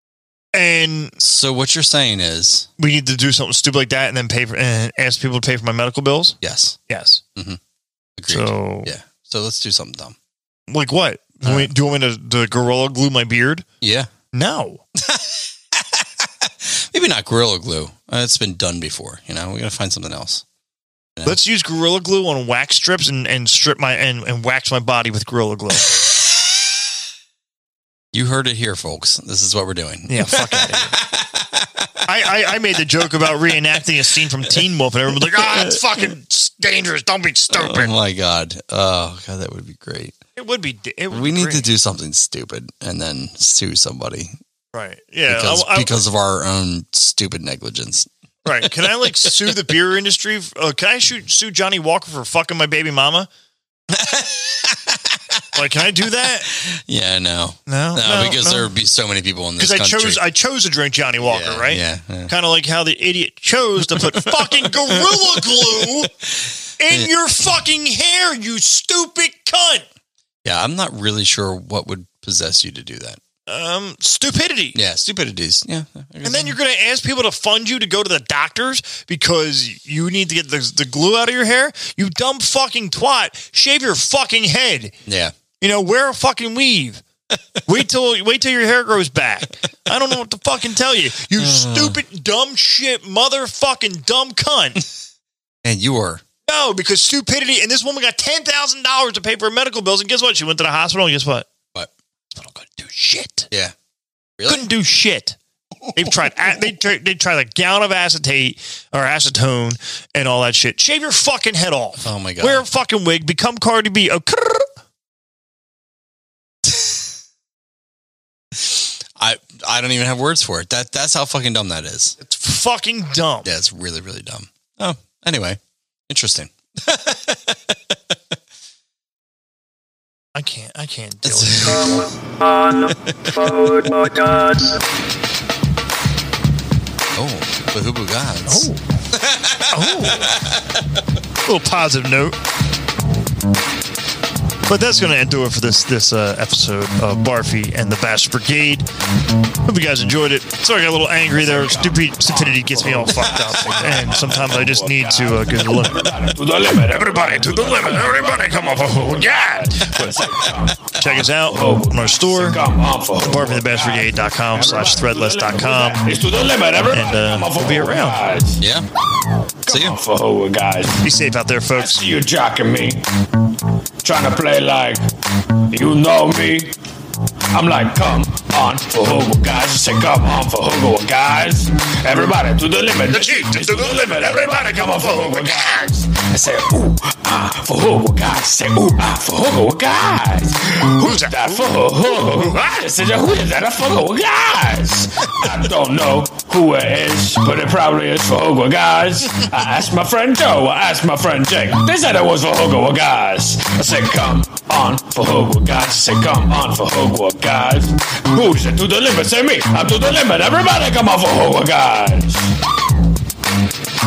and So what you're saying is we need to do something stupid like that and then pay for and ask people to pay for my medical bills yes, yes agreed. so yeah. So let's do something dumb. like what do, you want- do you want me to, to gorilla glue my beard Yeah, no maybe not gorilla glue. Uh, it's been done before. You know, we got to find something else. Yeah. let's use gorilla glue on wax strips and, and strip my and, and wax my body with gorilla glue You heard it here, folks. This is what we're doing. yeah fuck outta here. I, I, I made the joke about reenacting a scene from Teen Wolf, and everyone's like, "Ah, it's fucking dangerous. Don't be Oh stupid." my god. Oh god, that would be great. it would be. It would We be need to great. do something stupid and then sue somebody right. Yeah, because I- I- because of our own stupid negligence. Right. Can I like sue the beer industry? Uh, can I shoot, sue Johnny Walker for fucking my baby mama? Like, can I do that? Yeah, no, No, no, no, because no. there would be so many people in this Because I country. chose I chose to drink Johnny Walker, Yeah, right? yeah, yeah. Kind of like how the idiot chose to put fucking gorilla glue in your fucking hair, you stupid cunt. yeah, I'm not really sure what would possess you to do that. Um, stupidity. Yeah, stupidities. Yeah, And then you're going to ask people to fund you to go to the doctors because you need to get the, the glue out of your hair? You dumb fucking twat. Shave your fucking head. yeah, You know, wear a fucking weave. wait till wait till your hair grows back. I don't know what to fucking tell you. You stupid dumb shit motherfucking dumb cunt. and you are. No, because stupidity and this woman got ten thousand dollars to pay for her medical bills, and guess what? She went to the hospital and guess what? What? Hospital couldn't do shit. Yeah, Couldn't do shit. They've tried a- they tried they tried a gallon of acetate or acetone and all that shit. Shave your fucking head off. Oh my God. Wear a fucking wig, become Cardi B. Oh, crrr. I I don't even have words for it. That that's how fucking dumb that is. it's fucking dumb. Yeah, it's really really dumb. Oh, anyway, interesting. I can't I can't deal with it. It's- oh, the Hubu gods. Oh, little positive note. But that's going to do it for this this uh, episode of Barfy and the Bash Brigade. Hope you guys enjoyed it. Sorry, I got a little angry there. Stupid stupidity gets me all fucked up, and sometimes I just need to uh, go to the limit. To the limit, everybody, to the limit, everybody come off. Oh, yeah. Check us out on our store, Come off. barfyandthebashbrigade.com slash threadless.com. It's to the limit, everybody. And, uh, come off. we'll be around. Guys. yeah. See you. Come off, oh, guys. Be safe out there, folks. You jocking me. Trying to play like you know me. I'm like, come on for Hugo, guys. I say, come on for Hugo, guys. Everybody to the limit. The cheat is to the limit. Everybody come on for Hugo, guys. I say, ooh, ah, for Hugo, guys. I say, ooh, ah, for Hugo, guys. Who's that for Hugo, guys? I said, who is that for Hugo, guys? I don't know who it is, but it probably is for Hugo, guys. I asked my friend Joe. I asked my friend Jake. They said it was for Hugo, guys. I said, come on for Hugo, guys. I said, come on for Hugo, guys. Who's it to the limit? Say me. I'm to the limit. Everybody come on for Hugo, guys.